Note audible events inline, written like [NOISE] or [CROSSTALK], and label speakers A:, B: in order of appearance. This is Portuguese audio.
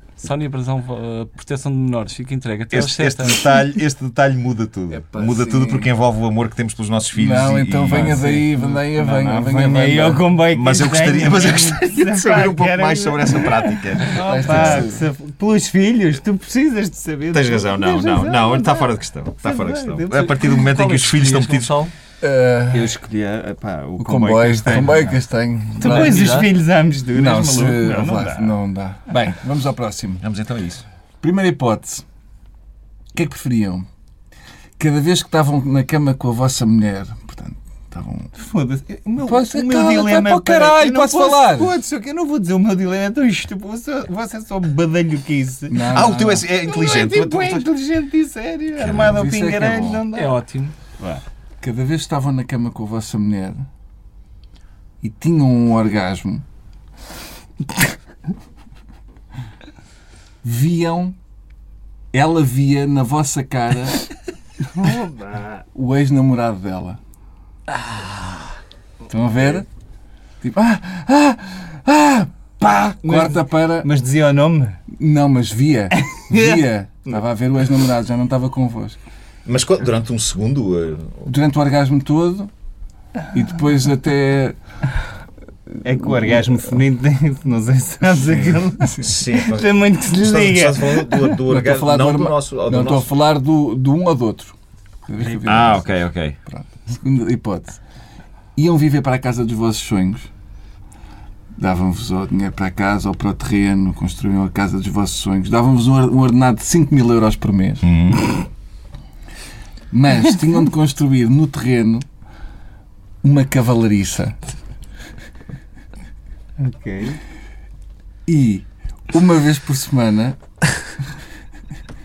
A: Sónia Brazão, eh, proteção de menores, fica entregue até aos
B: Este,
A: 7
B: este detalhe, este detalhe muda tudo.
C: Epá,
B: muda
C: sim.
B: tudo porque envolve o amor que temos pelos nossos filhos.
C: Não,
B: e-
C: então
B: e-
C: venha
D: sim.
C: daí, venha aí, venha,
D: Não, não,
C: venha,
D: venha aí
C: venha.
D: ao comboio
B: Mas eu
D: castanho.
B: gostaria, mas eu gostaria de saber um pouco
D: Quero-
B: mais sobre essa prática.
D: Opa, que se- pelos filhos, tu precisas de saber.
B: Tens razão, não,
D: Tens
B: não,
D: razão,
B: não, está
D: dá.
B: fora de questão. Está fora de
D: Deus.
B: questão. A partir do momento em
A: é
B: que os filhos estão metidos.
C: Ah,
D: Eu escolhi epá, o,
C: O comboio, o comboio
B: é?
C: castanho.
D: Tu
C: Não,
D: pões os
A: dá.
D: filhos à mistura,
C: Não,
D: és
C: se,
D: maluco? não, não
C: vá,
D: dá.
C: não dá. Bem, vamos ao próximo.
B: Vamos então a isso.
C: Primeira hipótese. O que é que preferiam? Cada vez que estavam na cama com a vossa mulher, portanto, estavam.
D: Foda-se. O meu,
C: Pois,
D: o meu
C: cala,
D: dilema
C: vai para o
D: peraí,
C: caralho,
D: eu não
C: posso
D: posso-
C: falar?
D: Foda-se, eu não vou dizer o meu dilema é tão estúpido. Você, você é só badalho que isso.
C: Não,
B: Ah, o
C: não,
B: teu é,
C: não.
B: é inteligente.
D: Não, é
B: Tu- tu-
D: tipo, é
B: tu-
D: inteligente e sério. Armado ao
C: isso é que é
D: pingarelho,
C: bom.
D: não dá.
A: É ótimo.
C: Cada vez que estavam na cama com a vossa mulher e tinham um orgasmo, viam. Ela via na vossa cara o ex-namorado dela. Estão a ver? Tipo, ah, ah, ah, pá,
D: Mas-
C: quarta para.
D: Mas dizia o nome?
C: Não, mas via. Via. Estava a ver o ex-namorado, já não estava convosco.
B: Mas co- durante um segundo. eh,
C: Durante o orgasmo todo e depois
B: Ah.
C: até.
D: É que o orgasmo feminino tem, não sei se sabes aquele
B: Sim,
D: [LAUGHS]
B: mas-
D: tamanho que se lhe
B: Estás-
D: liga.
B: estás falando do, do
C: Não estou a
B: orgasmo,
C: falar do
B: não do
C: orma-
B: nosso. do
C: não estou a
B: nosso.
C: falar do, de um ou do outro.
B: Ah, ok, ok.
C: Segunda hipótese. Iam viver para a casa dos vossos sonhos. Davam-vos o dinheiro para a casa ou para o terreno, construíam a casa dos vossos sonhos. Davam-vos um or- um ordenado de 5 mil euros por mês.
B: Hum.
C: Mas tinham de construir no terreno uma cavalariça.
D: Ok.
C: E uma vez por semana